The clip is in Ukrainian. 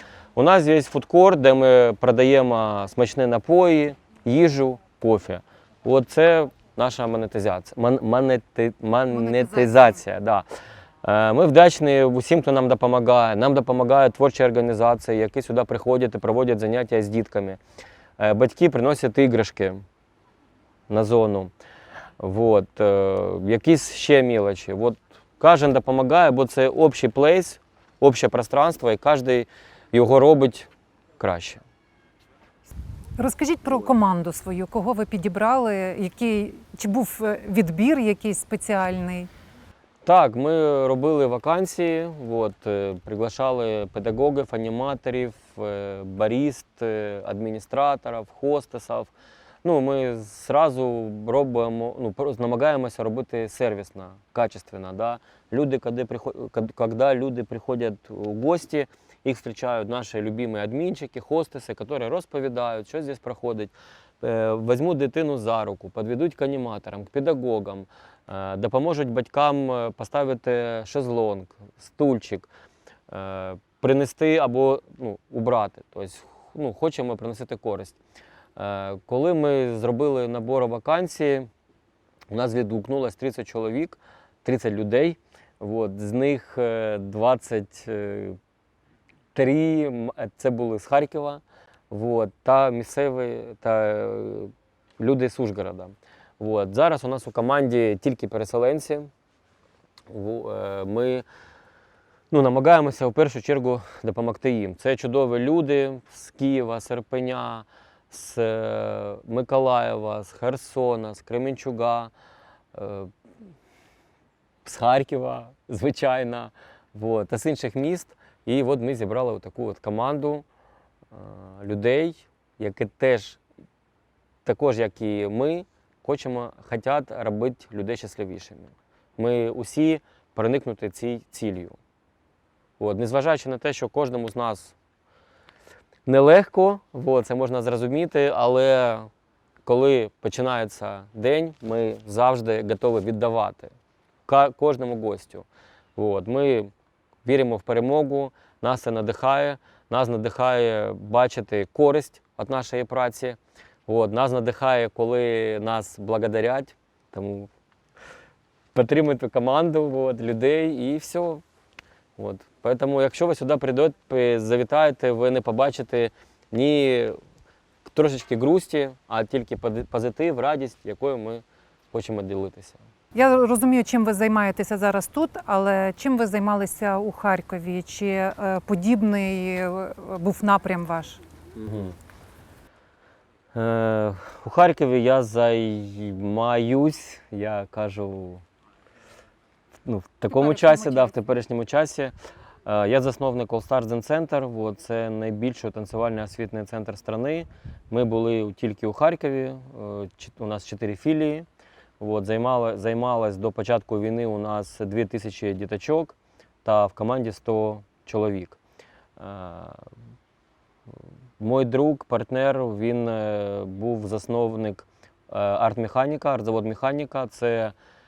У нас є фудкорт, де ми продаємо смачні напої, їжу, кофе. От це наша монетизація. Мон, монети, монетизація. Да. Е, Ми вдячні усім, хто нам допомагає. Нам допомагають творчі організації, які сюди приходять і проводять заняття з дітками. Е, Батьки приносять іграшки на зону. Вот. е, Якісь ще мілочі. От кожен допомагає, бо це общий плейс, обще пространство, і кожен його робить краще. Розкажіть про команду свою, кого ви підібрали, який чи був е, відбір якийсь спеціальний? Так, ми робили вакансії, от, е, приглашали педагогів, аніматорів, е, баріст, адміністраторів, хостесів. Ну, ми зразу робимо, ну, намагаємося робити сервісно, качественно. Да? Люди, коли, коли люди приходять у гості, Их встречают наши любимые админчики, хостесы, которые рассказывают, что здесь проходить. Е, Возьмуть дитину за руку, підведуть к аніматорам, к педагогам, е, допоможуть батькам е, поставити шезлонг, стульчик, принести або ну, убрати. Тобто, ну, Хочемо приносити користь. Коли ми зробили набор вакансій, у нас відгукнулось 30 чоловік, 30 людей. От, з них 20 три це були з Харкова вот, та місцеві та е, люди з Ужгорода. Вот. Зараз у нас у команді тільки переселенці. Е, ми ну, намагаємося в першу чергу допомогти їм. Це чудові люди з Києва, з Серпеня, з е, Миколаєва, з Херсона, з Кременчуга, з Харкова, звичайно, вот, та з інших міст. І от ми зібрали таку от команду е, людей, які теж, також як і ми, хочемо, хочуть робити людей щасливішими. Ми усі проникнути цій ціллю. От, незважаючи на те, що кожному з нас нелегко, от, це можна зрозуміти, але коли починається день, ми завжди готові віддавати кожному гостю. От, ми віримо в перемогу, нас це надихає, нас надихає бачити користь від нашої праці. От, нас надихає, коли нас благодарять Тому підтримуйте команду, от, людей і все. От. Тому, якщо ви сюди прийдете, завітаєте, ви не побачите ні трошечки грусті, а тільки позитив, радість, якою ми хочемо ділитися. Я розумію, чим ви займаєтеся зараз тут, але чим ви займалися у Харкові? Чи е, подібний е, був напрям ваш? Е, у Харкові я займаюсь, я кажу, ну, в такому часі, да, в теперішньому часі. Е, я засновник All Stars Zen Center, це найбільший танцювальний освітній центр країни. Ми були тільки у Харкові, е, у нас чотири філії. От, займала, займалось до початку війни у нас 2000 діточок та в команді 100 чоловік. Е, Мой друг, партнер, він е, був засновник е, артмеханіка, артзавод механіка. Це